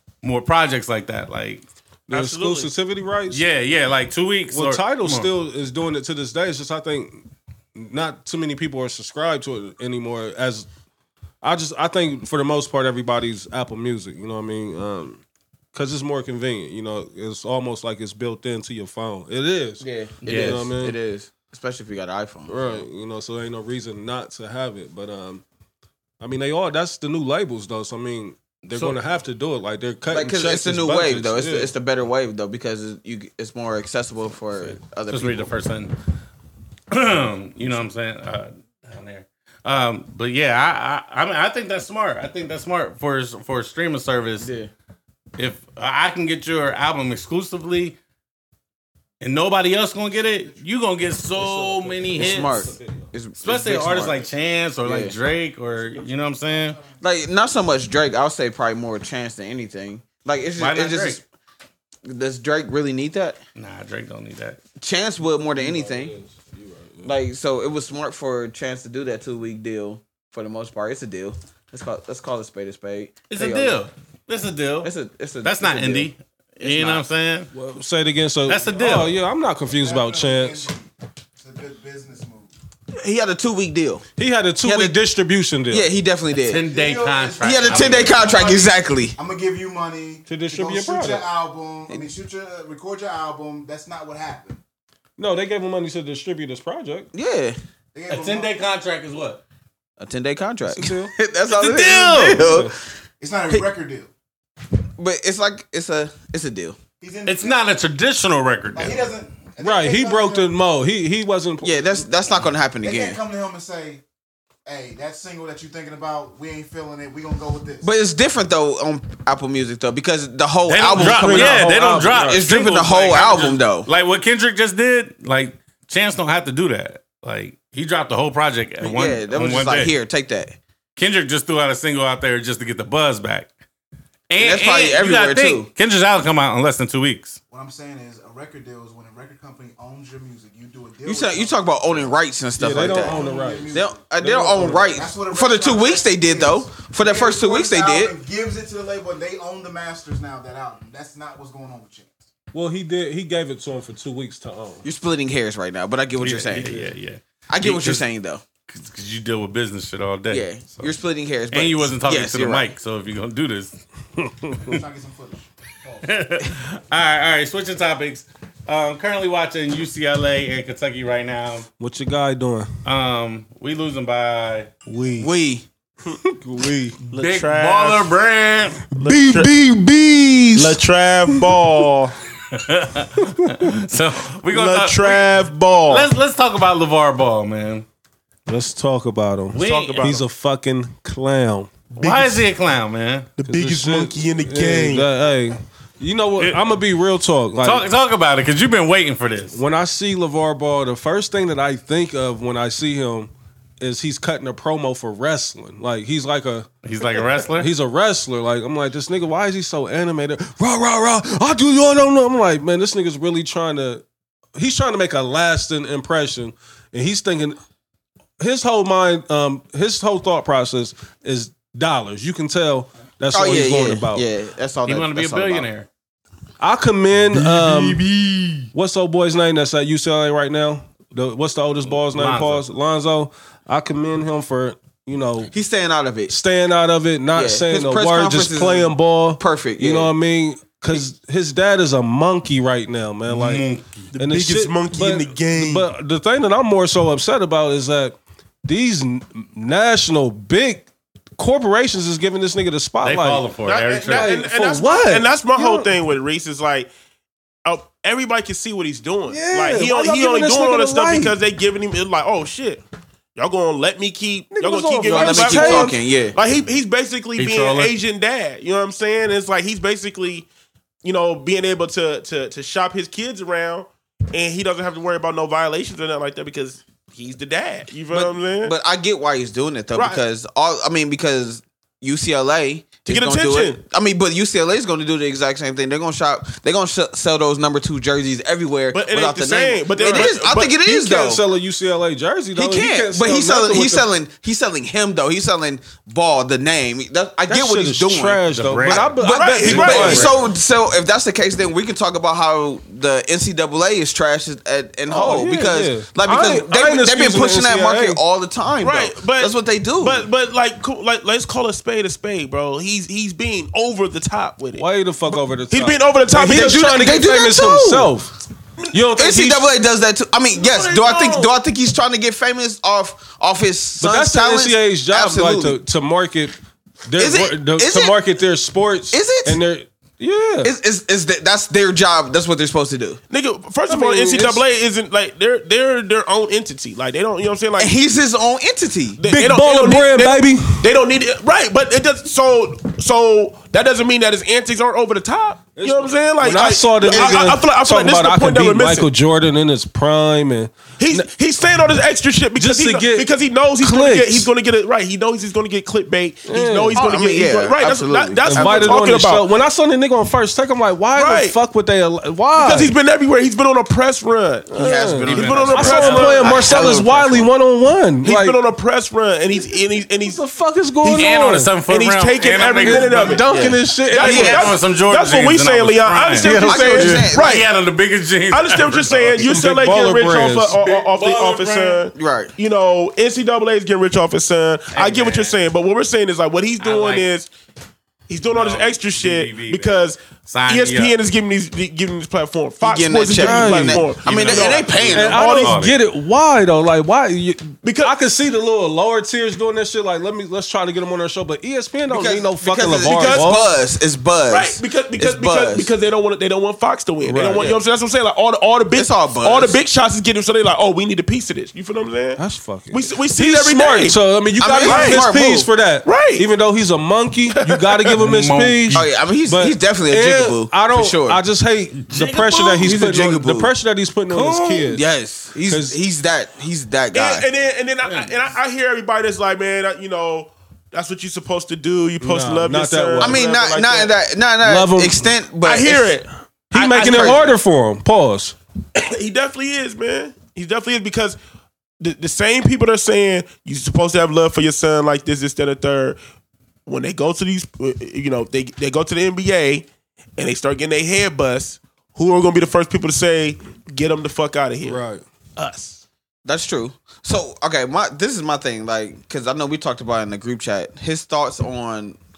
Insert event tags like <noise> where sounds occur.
more projects like that? Like The Absolutely. exclusivity rights. yeah, yeah, like two weeks. Well, or- Title come on. still is doing it to this day. It's just I think not too many people are subscribed to it anymore. As I just I think for the most part everybody's Apple Music. You know what I mean? Um, Cause it's more convenient. You know, it's almost like it's built into your phone. It is. yeah, it is. Yeah. You know what I mean? It is. Especially if you got an iPhone. Right. You know, so there ain't no reason not to have it. But um, I mean, they all that's the new labels though. So I mean, they're So- going to have to do it. Like they're cutting. Like, cause checks it's the as new budgets. wave though. It's, Yeah. the, it's the better wave though because it's, you it's more accessible for other Just people. read the first sentence. <clears throat> you know what I'm saying? Uh, down there. Um, but yeah, I, I I mean I think that's smart. I think that's smart for for a streaming service. Yeah. If I can get your album exclusively and nobody else gonna get it, you gonna get so many It's hits. smart. It's, Especially it's big artists smart. like Chance or Yeah. like Drake or you know what I'm saying? like not so much Drake. I'll say probably more Chance than anything. Like it's Why just, not it's just does Drake really need that? Nah, Drake don't need that. Chance would more than anything. Like so, it was smart for Chance to do that two week deal. For the most part, it's a deal. Let's call let's call it spade a spade. It's a Hey, yo, deal. It's a deal. It's a it's a. that's it's not a deal. indie. You know what I'm saying? Well, say it again. So That's the deal. Oh yeah, I'm not confused about Chance. It's a good business move. He had a two week deal. He had a two He week had a- distribution deal. Yeah, he definitely did. Ten day Deal is- contract. He had a I ten day mean, contract exactly. I'm gonna give you money To distribute go your shoot product. album. I mean, shoot your uh, record your album. That's not what happened. No, they gave him money to distribute his project. Yeah, They gave A him ten day money. contract is what? a ten day contract. It's a deal. <laughs> that's all it deal. is. It's a deal. It's not a record deal. But it's like it's a it's a deal. He's in. It's not a traditional record Like, he deal. doesn't. and they Right, can't he come broke to the him- mold. He he wasn't. Yeah, that's that's not gonna happen They again. can't come to him and say, "Hey, that single that you thinking about, we ain't feeling it. We gonna go with this." But it's different though on Apple Music though because the whole They don't album drop. coming Yeah, out. they don't album, drop. right. It's dripping the singles, whole like, album, just- though. Like what Kendrick just did. Like Chance don't have to do that. Like he dropped the whole project at one. yeah, that on was one just day. like here, take that. Kendrick just threw out a single out there just to get the buzz back. And, that's probably and you everywhere, gotta think, Kendra's album come out in less than two weeks. What I'm saying is, a record deal is when a record company owns your music. You do a deal. You with talk, you them. talk about owning rights and stuff Yeah, they like don't that. own the rights. They don't, uh, they don't own rights. That's what a For the two record weeks they did, is. though. For the first two weeks they did. Album Gives it to the label, and they own the masters now. of That album. That's not what's going on with Chance. Well, he did. He gave it to him for two weeks to own. You're splitting hairs right now, but I get what you're Yeah, saying. yeah, yeah. I get what you're Because- saying, though. Because you deal with business shit all day. Yeah, so. you're splitting hairs. But and you wasn't talking yes, to the you're mic, right. so if you're gonna do this, I'm trying to get some footage. <laughs> all right, all right. Switching topics. Um, currently watching UCLA and Kentucky right now. What your guy doing? Um, we losing by We We we big Trav. baller brand. BBBs. Latrav Ball. <laughs> So we gonna talk, Latrav Ball. let's let's talk about Levar Ball, man. Let's talk about him. We- talk about He's a fucking clown. Why is he a clown, man? The biggest shit- monkey in the Hey, game. hey, you know what? I'm gonna be real talk. Like, Talk talk about it, cause you've been waiting for this. when I see LeVar Ball, the first thing that I think of when I see him is he's cutting a promo for wrestling. Like he's like a He's like a wrestler. he's a wrestler. Like I'm like this nigga. Why is he so animated? Rah rah rah. I do y'all don't know. I'm like man, this nigga's really trying to. He's trying to make a lasting impression, and he's thinking his whole mind, um, his whole thought process is dollars. You can tell that's Oh what yeah, he's going yeah, about. yeah. That's all. he that- want to be a that's all about. billionaire. I commend um, what's the old boy's name that's at UCLA right now? The, what's the oldest ball's name? Lonzo. Pause. Lonzo. I commend him for you know He's staying out of it. staying out of it, not Yeah, his saying a press word, conference just is playing ball. perfect, You yeah. know what I mean? Because his dad is a monkey right now, man. Like The biggest monkey in the game. But the thing that I'm more so upset about is that these n- national big corporations is giving this nigga the They spotlight. falling for it. That- every and- trip. and- Like, and for that's what? And that's my You whole don't- thing with Reese is like, uh, everybody can see what he's doing. Yeah, like he, why on- y'all he giving only this doing all nigga this the stuff light? because they giving him it's like, oh shit, y'all gonna let me keep, y'all was gonna keep on Let giving me me keep black talking, talk. yeah. Like he, he's basically He being trolling. Asian dad. You know what I'm saying? It's like he's basically, you know, being able to to to shop his kids around, and he doesn't have to worry about no violations or nothing like that because he's the dad. You feel what I'm saying? But I get why he's doing it though, Right. because all I mean, because UCLA to get Do attention. it. I mean, but UCLA is going to do the exact same thing. They're going to shop. They're going to sh- sell those number two jerseys everywhere But it ain't without the name. same. But they- it is. I but think it He is can't though. sell a UCLA jersey. Though. he can't, but sell he's selling. nothing He's with the- selling. He's selling him though. He's selling Ball the name. That- I That get what shit he's is doing. Trash, though. brand. But I, be- I But, Right, bet but- he right. bought but- it. so so if that's the case, then we can talk about how the NCAA is trash at, and whole Oh, yeah, because yeah. like I because ain't- I ain't they, they've been excusing pushing that NCAA. market all the time, Right, though. but that's what they do. But but like cool, like let's call a spade a spade, bro. He's he's being over the top with it. Way the fuck over the top. He's being over the top. He's He just do- trying to they get do that famous too. himself. You don't think he's- NCAA does that too. I mean, yes. they Do I think don't. do I think he's trying to get famous off off his But son's that's the talents? NCAA's job, like Absolutely. to, to market their Is it? the- Is to it? market their sports. Is it? And their yeah. Is, is, is that, that's their job. That's what they're supposed to do. Nigga, first of I all, mean, NCAA isn't like they're they're their own entity. Like they don't, you know what I'm saying? Like And he's his own entity. they, Big they don't- ball they of don't bread, need- they- baby. They don't need it, right? But it does. So so that doesn't mean that his antics aren't over the top. You know what I'm saying? Like When I like, saw the I- nigga I, I feel like, I feel like talking this is about the I could point that we're beat missing. Michael Jordan in his prime, and He's he's saying all this extra shit because Just he, to get because he knows he's gonna get, clicks. he's going to get it right. He knows he's going to get clickbait. He knows he's Oh, going to I get mean, he's yeah, gonna- right. That's, absolutely. that, that's what I'm invited on talking the about. show. When I saw the nigga on first take, I'm like, why the Right. fuck would they? al- Why? Because he's been everywhere. He's been on a press run. He's He has been He's on been that. on a I press saw him run. playing I- Marcellus I love Wiley one on one. He's Like, been on what a press run, and he's and he's and he's. the fuck is going and on a seven foot And he's round, taking and I every think minute it's of it. Dunking and shit. That's, He what- had that's- on some Jordan that's what we jeans and I saying, was Leon. I crying. understand Yeah, what I get you're what saying. you're saying. He Right. had on the biggest jeans. I understand what you're saying. Some big UCLA getting baller rich brands. off, of, off, off, the, Big off his baller son. Right. You know, NCAA is getting rich off his son. I get man. what you're saying, but what we're saying is like what he's doing like- is he's doing all this No, extra shit BBB, man. because E Sign me ESPN up. is giving these giving this platform. Fox getting that Sports is giving check. this Right. platform. I mean, You they- know, and they paying and them. all I these don't these- get it. Why though? Like why? You, Because- because I can see the little lower tiers doing that shit. Like let me let's try to get them on our show. But E ESPN don't need no fucking because LeVar it's Ball. buzz. It's buzz. Right, because because It's because, buzz. because they don't want they don't want Fox to win. They don't Right. want you know what I'm saying. That's what I'm saying. Like all the all the big It's all buzz. the big shots is getting so they like oh we need a piece of this. You feel what I'm saying? That's fucking. we we see He's it every smart, day. so I mean you I got to mean, give it's a him his smart piece move. for that, Right. Even though he's a monkey, you got to give him his Monkey. piece. Oh, yeah, I mean, he's- he's definitely a jigaboo, I don't. for sure. I just hate the pressure that he's, He's a putting. On, the jigaboo. pressure that he's putting on his kids. Yes, he's 'Cause- he's that he's that guy. And, and then and then I, and I, I hear everybody that's like, man, I, you know, That's what you're supposed to do. You're supposed No, to love not that yourself. way. I mean, whatever not like not in that not in that Love 'em. extent, but I hear it's- it. He I- making I it heard harder for him. Pause. he definitely is, man. He definitely is because the, the same people that are saying you're supposed to have love for your son like this, this, that, and the third. When they go to these, uh, you know, they they go to the NBA and they start getting their head bust. Who are going to be the first people to say, "Get them the fuck out of here"? Right. Us. That's true. So okay, my this is my thing, like because I know we talked about it in the group chat his thoughts on